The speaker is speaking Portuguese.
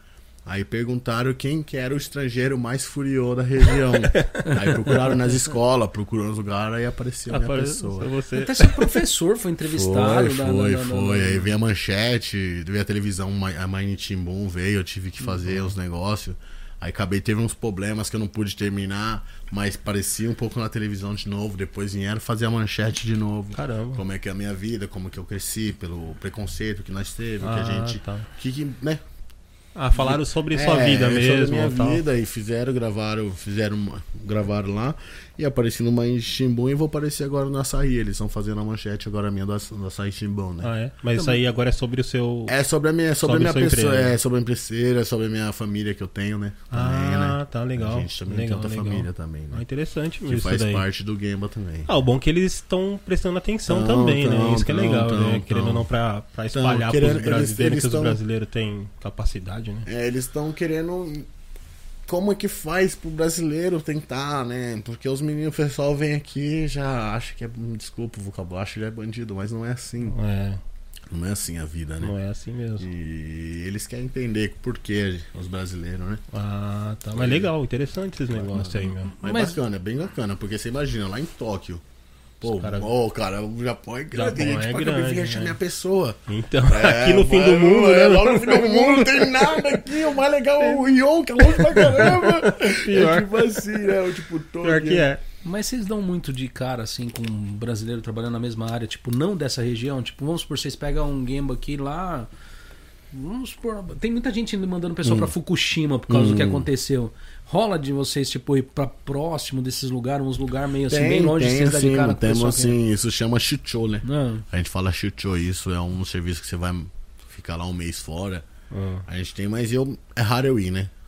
Aí perguntaram quem que era o estrangeiro mais furioso da região. aí procuraram nas escolas, procuraram nos lugares, aí apareceu é a minha Apareceu pessoa. você. Até seu professor foi entrevistado. né, Foi, da- da- foi, da- da- foi. Aí veio a manchete, veio a televisão, ma- a Mine Timbum veio, eu tive que fazer Uhum. os negócios. Aí acabei, teve uns problemas que eu não pude terminar, mas parecia um pouco na televisão de novo. Depois vieram fazer a manchete de novo. Caramba. Como é que é a minha vida, como que eu cresci, pelo preconceito que nós teve, que Ah, a gente. tá. Que, que, né? Ah, falaram sobre sua É, vida sobre mesmo. minha e tal. vida e fizeram, gravaram, fizeram, uma- gravaram lá e apareci no Mãe Shimbun e vou aparecer agora no Açaí. Eles estão fazendo a manchete agora minha do, Aça- do Açaí Shimbun, né? Ah, é? Mas isso aí agora é sobre o seu. É sobre a minha, Sobre sobre a minha sua pessoa, empresa. é sobre a empreiteira, sobre a minha família que eu tenho, né? Também, ah, né? tá legal. A gente também legal, tem outra legal. família também, Ah, né? interessante mesmo Que isso faz daí. parte do Gamba também. Ah, o bom é que eles estão prestando atenção Tão, também, né? tão, Isso que é tão, legal, tão, né? tão. Querendo ou não, pra, pra Tão, espalhar querendo- pros eles- brasileiros, eles que os tão- brasileiros têm capacidade, né? É, eles estão querendo. Como é que faz pro brasileiro tentar, né? Porque os meninos, o pessoal vem aqui e já acha que é. Desculpa o vocabulário, acha que é bandido, mas não é assim. É, Não é assim a vida, né? não é assim mesmo. E eles querem entender o porquê os brasileiros, né? Ah, tá. Mas legal, interessante esses negócios aí, meu. Mas, Mas- bacana, é bem bacana, porque você imagina, lá em Tóquio. Pô, Os cara- ô, cara, o Japão é grande, Japão gente. é Pra que eu grande, vim achar né? minha pessoa? Então, É, aqui no fim do mano, mundo, é, né? Lá no fim do mundo não tem nada aqui. O mais legal é o Rio, que é longe pra caramba. Pior. É tipo assim, né? O tipo todo. Pior que é. Mas vocês dão muito de cara, assim, com um brasileiro trabalhando na mesma área, tipo, não dessa região? Tipo, vamos supor, vocês pegam um Gemba aqui lá. Vamos supor. Tem muita gente indo mandando pessoal Hum. pra Fukushima por causa do que aconteceu. Rola de vocês, tipo, ir pra próximo desses lugares, uns lugares meio assim, bem longe de tem, vocês dar de sim, cara com o temos pessoal que- assim, isso chama chuchô, né? Não. A gente fala chuchô, isso é um serviço que você vai ficar lá um mês fora. A gente tem, mas eu é raro eu ir, né?